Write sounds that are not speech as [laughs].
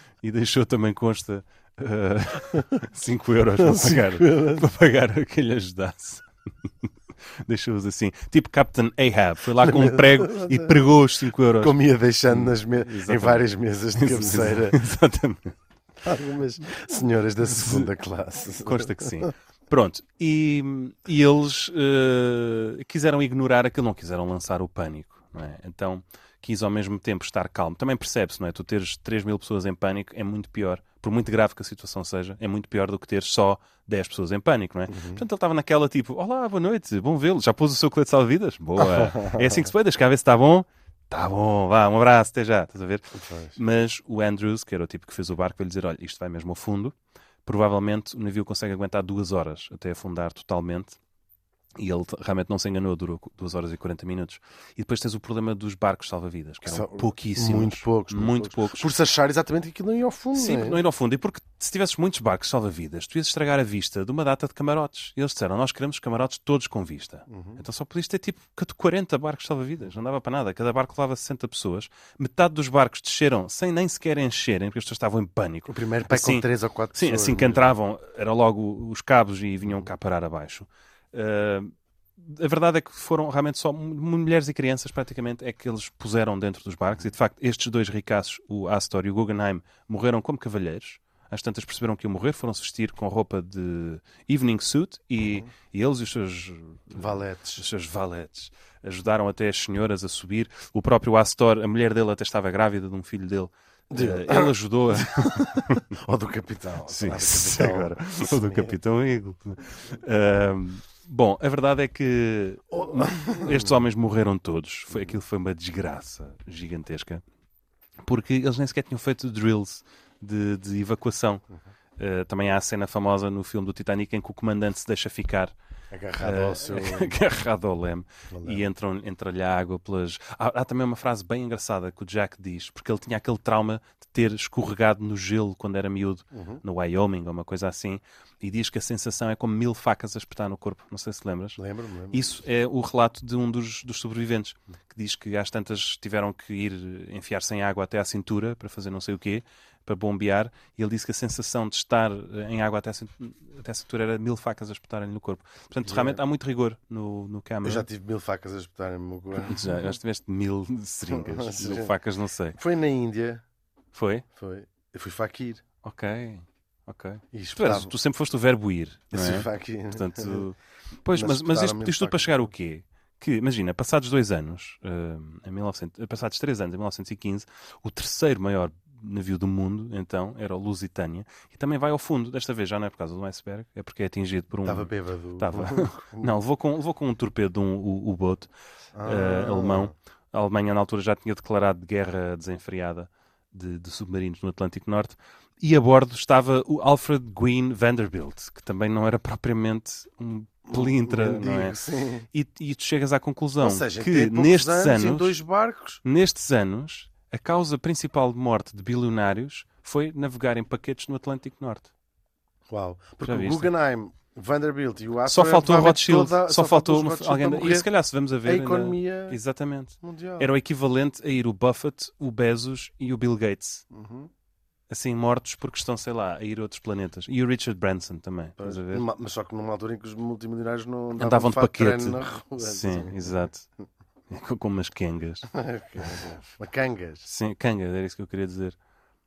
e deixou também consta [laughs] 5 [laughs] euros para pagar, para pagar a que lhe ajudasse. [laughs] Deixou-os assim, tipo Captain Ahab, foi lá com um prego e pregou os 5 euros. Comia deixando nas me- em Exatamente. várias mesas de cabeceira [laughs] [laughs] Exatamente. algumas senhoras da segunda classe. [laughs] Consta que sim. Pronto, e, e eles eh, quiseram ignorar aquilo, não quiseram lançar o pânico, não é? Então quis ao mesmo tempo estar calmo. Também percebe-se, não é? Tu teres 3 mil pessoas em pânico é muito pior, por muito grave que a situação seja, é muito pior do que ter só 10 pessoas em pânico, não é? Portanto, ele estava naquela tipo: Olá, boa noite, bom vê-lo, já pôs o seu colete de salva-vidas? Boa, é assim que se põe, deixa cá ver se está bom. Tá bom, vá, um abraço, até já, estás a ver? Mas o Andrews, que era o tipo que fez o barco, veio lhe dizer: Olha, isto vai mesmo ao fundo provavelmente o navio consegue aguentar duas horas até afundar totalmente. E ele t- realmente não se enganou, durou 2 horas e 40 minutos. E depois tens o problema dos barcos salva-vidas, é que eram São pouquíssimos. Muito poucos. Muito poucos. Por se achar exatamente que aquilo não ia ao fundo. Sim, não é? não ir ao fundo. E porque se tivesses muitos barcos salva-vidas, tu ias estragar a vista de uma data de camarotes. E eles disseram, nós queremos camarotes todos com vista. Uhum. Então só podias ter tipo 40 barcos salva-vidas. Não dava para nada. Cada barco levava 60 pessoas. Metade dos barcos desceram sem nem sequer encherem, porque as pessoas estavam em pânico. O primeiro pai com Assim- três ou quatro Sim, pessoas, assim que não é? entravam, eram logo os cabos e vinham cá parar abaixo. Ah, a verdade é que foram realmente só mu- mulheres e crianças, praticamente, é que eles puseram dentro dos barcos. E de facto, estes dois ricaços, o Astor e o Guggenheim, morreram como cavalheiros. Às tantas perceberam que iam morrer, foram-se vestir com roupa de evening suit e, e eles e os seus Valetes. os seus valetes ajudaram até as senhoras a subir. O próprio Astor, a mulher dele até estava grávida de um filho dele. Eh, ele ajudou a. Ou do capitão. [laughs] sei Sim, lá, do sim, capitão. agora. Ou do Capitão Eagle. Ahm, bom, a verdade é que Oh. estes homens morreram todos. Foi, aquilo foi uma desgraça gigantesca. Porque eles nem sequer tinham feito drills de, de evacuação. Uhum. Ah, também há a cena famosa no filme do Titanic em que o comandante se deixa ficar Agarrado Eh, ao seu. [laughs] agarrado ao leme e entram, entra-lhe a água pelas. Há, há também uma frase bem engraçada que o Jack diz, porque ele tinha aquele trauma de ter escorregado no gelo quando era miúdo, Uhum. no Wyoming ou uma coisa assim, e diz que a sensação é como mil facas a espetar no corpo. Não sei se lembras. Lembro-me, lembro-me. Isso é o relato de um dos, dos sobreviventes, que diz que às tantas tiveram que ir enfiar-se em água até à cintura para fazer não sei o quê, para bombear, e ele disse que a sensação de estar eh, em água até à cintura, até à cintura era mil facas a espetarem-lhe no corpo. Portanto, realmente há muito rigor no, no Eu Cameron. [laughs] já tive mil facas a espetarem-me no cu. Já, já tiveste mil [laughs] seringas, Sim. mil facas, não sei. Foi na Índia. Foi? Foi. Eu fui faquir. Ok, ok. E Tu, eras- espetava. tu sempre foste o verbo ir, Eu não fui é? faquir. Portanto, [laughs] pois, Mas mas, mas espetaram-me isto, de isto tudo para facto. chegar o quê? Que, imagina, passados dois anos, eh, em 1900, eh, passados três anos, em 1915, o terceiro maior navio do mundo, então, era o Lusitânia, e também vai ao fundo, desta vez já não é por causa do iceberg, é porque é atingido por [laughs] um... Estava bêbado. Estava. [laughs] Não, levou com, levou com um torpedo um, o, o bote Ah. eh, alemão. A Alemanha, na altura, já tinha declarado guerra desenfreada de, de submarinos no Atlântico Norte. E a bordo estava o Alfred Gwyn Vanderbilt, que também não era propriamente um pelintra, Mendigo, não é? Sim. E, e tu chegas à conclusão Ou seja, que tem poucos nestes anos, anos, em dois barcos. nestes anos, a causa principal de morte de bilionários foi navegar em paquetes no Atlântico Norte. Uau. Porque Já o viste? Guggenheim, Vanderbilt e o Astor... Só faltou a provavelmente Rothschild, toda- só, faltou, os uma- Rothschild alguém. para da- morrer. E se calhar, se vamos a ver. A ainda- economia Exatamente. mundial. Era o equivalente a ir o Buffett, o Bezos e o Bill Gates. Uhum. Assim, mortos porque estão, sei lá, a ir a outros planetas. E o Richard Branson também. Estás a ver? Numa- Mas só que numa altura em que os multimilionários não davam Andavam de fato paquete. treino na rua. é? Sim, exato. [laughs] Com- Com umas cangas. Macangas. Sim, canga, era isso que eu queria dizer.